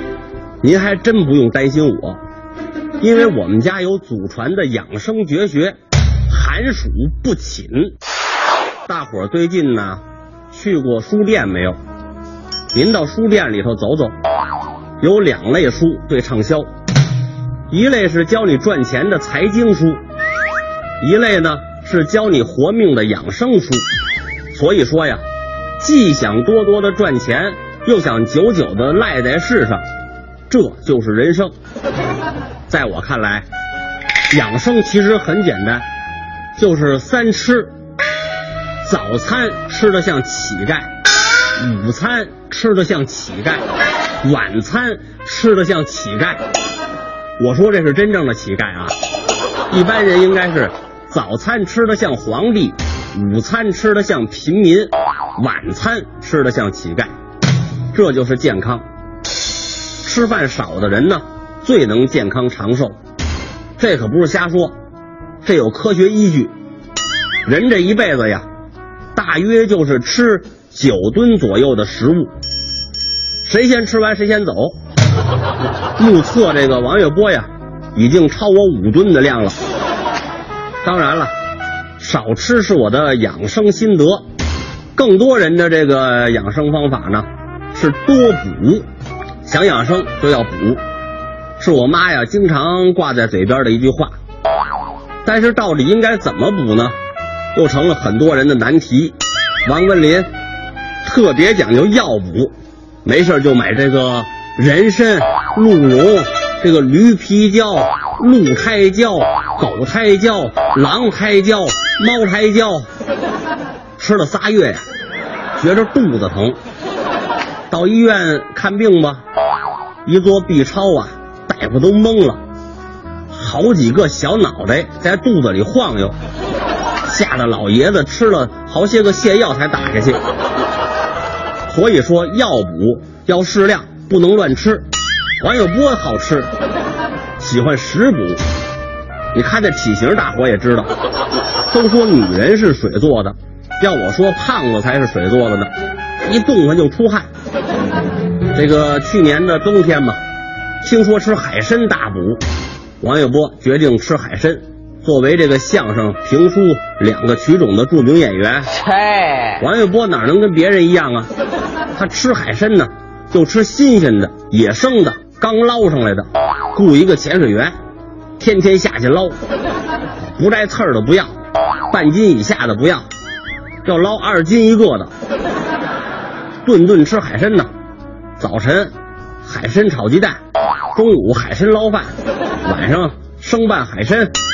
您还真不用担心我，因为我们家有祖传的养生绝学，寒暑不寝。大伙儿最近呢，去过书店没有？您到书店里头走走，有两类书最畅销，一类是教你赚钱的财经书，一类呢是教你活命的养生书。所以说呀，既想多多的赚钱，又想久久的赖在世上，这就是人生。在我看来，养生其实很简单，就是三吃：早餐吃的像乞丐，午餐吃的像乞丐，晚餐吃的像乞丐。我说这是真正的乞丐啊！一般人应该是早餐吃的像皇帝，午餐吃的像平民，晚餐吃的像乞丐，这就是健康。吃饭少的人呢，最能健康长寿。这可不是瞎说，这有科学依据。人这一辈子呀，大约就是吃九吨左右的食物，谁先吃完谁先走。目测这个王月波呀，已经超我五吨的量了。当然了，少吃是我的养生心得，更多人的这个养生方法呢是多补，想养生就要补，是我妈呀经常挂在嘴边的一句话。但是到底应该怎么补呢，又成了很多人的难题。王文林特别讲究药补，没事儿就买这个人参、鹿茸、这个驴皮胶、鹿胎胶、狗胎胶、狼胎胶、猫胎胶，吃了仨月呀，觉着肚子疼，到医院看病吧，一做 B 超啊，大夫都懵了，好几个小脑袋在肚子里晃悠，吓得老爷子吃了好些个泻药才打下去。所以说药补要适量，不能乱吃。王小波好吃，喜欢食补。你看这体型，大伙也知道。都说女人是水做的，要我说胖子才是水做的呢，一动弹就出汗。这个去年的冬天嘛，听说吃海参大补，王月波决定吃海参。作为这个相声、评书两个曲种的著名演员，王月波哪能跟别人一样啊？他吃海参呢，就吃新鲜的、野生的、刚捞上来的，雇一个潜水员，天天下去捞，不带刺儿的不要，半斤以下的不要，要捞二斤一个的，顿顿吃海参呢。早晨海参炒鸡蛋，中午海参捞饭，晚上生拌海参，